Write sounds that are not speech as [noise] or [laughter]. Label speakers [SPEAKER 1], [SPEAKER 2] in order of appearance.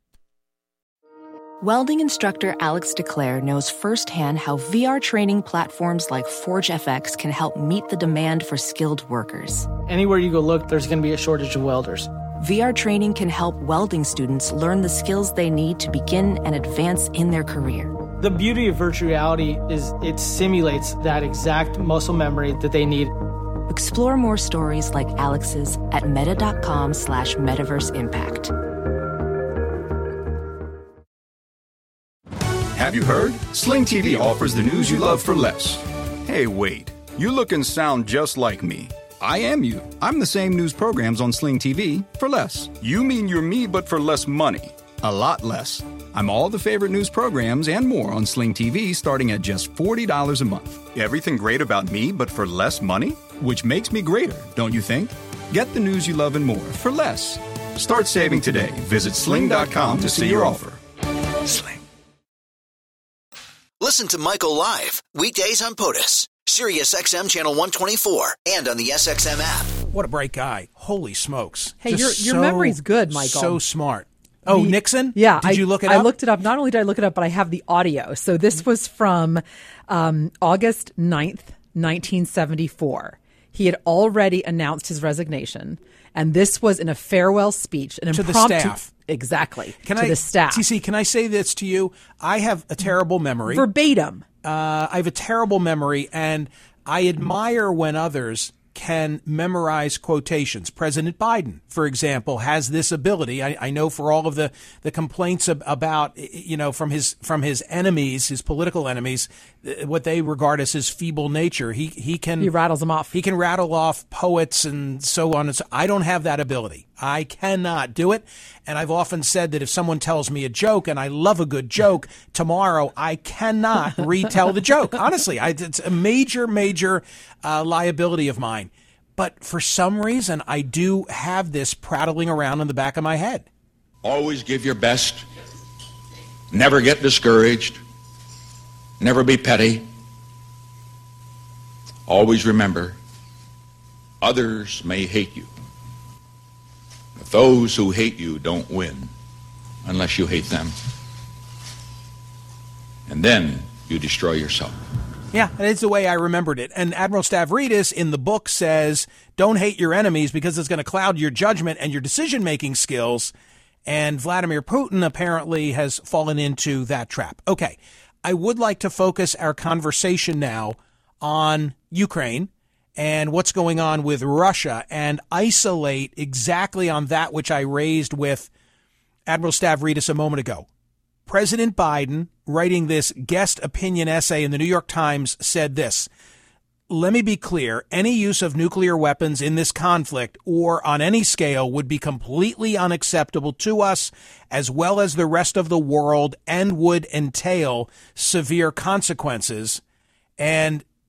[SPEAKER 1] Welding instructor Alex DeClaire knows firsthand how VR training platforms like ForgeFX can help meet the demand for skilled workers.
[SPEAKER 2] Anywhere you go look, there's going to be a shortage of welders.
[SPEAKER 1] VR training can help welding students learn the skills they need to begin and advance in their career.
[SPEAKER 2] The beauty of virtual reality is it simulates that exact muscle memory that they need.
[SPEAKER 1] Explore more stories like Alex's at meta.com slash metaverse impact.
[SPEAKER 3] You heard? Sling TV offers the news you love for less. Hey, wait. You look and sound just like me. I am you. I'm the same news programs on Sling TV for less. You mean you're me, but for less money. A lot less. I'm all the favorite news programs and more on Sling TV starting at just $40 a month. Everything great about me, but for less money? Which makes me greater, don't you think? Get the news you love and more for less. Start saving today. Visit sling.com to see your offer.
[SPEAKER 4] Sling. Listen to Michael live weekdays on POTUS, Sirius XM channel 124, and on the SXM app.
[SPEAKER 5] What a bright guy! Holy smokes!
[SPEAKER 6] Hey, Just your your so, memory's good, Michael.
[SPEAKER 5] So smart. Oh, the, Nixon?
[SPEAKER 6] Yeah.
[SPEAKER 5] Did
[SPEAKER 6] I,
[SPEAKER 5] you look it
[SPEAKER 6] up?
[SPEAKER 5] I
[SPEAKER 6] looked it up. Not only did I look it up, but I have the audio. So this was from um, August 9th, 1974. He had already announced his resignation, and this was in a farewell speech, an
[SPEAKER 5] to
[SPEAKER 6] impromptu,
[SPEAKER 5] the staff.
[SPEAKER 6] Exactly.
[SPEAKER 5] Can
[SPEAKER 6] to
[SPEAKER 5] I,
[SPEAKER 6] the staff.
[SPEAKER 5] TC, can I say this to you? I have a terrible memory.
[SPEAKER 6] Verbatim.
[SPEAKER 5] Uh, I have a terrible memory, and I admire when others can memorize quotations. President Biden, for example, has this ability. I, I know for all of the, the complaints ab- about, you know, from his from his enemies, his political enemies, what they regard as his feeble nature, he he can
[SPEAKER 6] he rattles them off.
[SPEAKER 5] He can rattle off poets and so on. And so I don't have that ability. I cannot do it. And I've often said that if someone tells me a joke and I love a good joke, tomorrow I cannot [laughs] retell the joke. Honestly, I, it's a major, major uh, liability of mine. But for some reason, I do have this prattling around in the back of my head.
[SPEAKER 7] Always give your best. Never get discouraged. Never be petty. Always remember, others may hate you. But those who hate you don't win unless you hate them. And then you destroy yourself.
[SPEAKER 5] Yeah, it's the way I remembered it. And Admiral Stavridis in the book says, don't hate your enemies because it's going to cloud your judgment and your decision making skills. And Vladimir Putin apparently has fallen into that trap. Okay, I would like to focus our conversation now on Ukraine and what's going on with Russia and isolate exactly on that which I raised with Admiral Stavridis a moment ago. President Biden, writing this guest opinion essay in the New York Times, said this Let me be clear any use of nuclear weapons in this conflict or on any scale would be completely unacceptable to us as well as the rest of the world and would entail severe consequences. And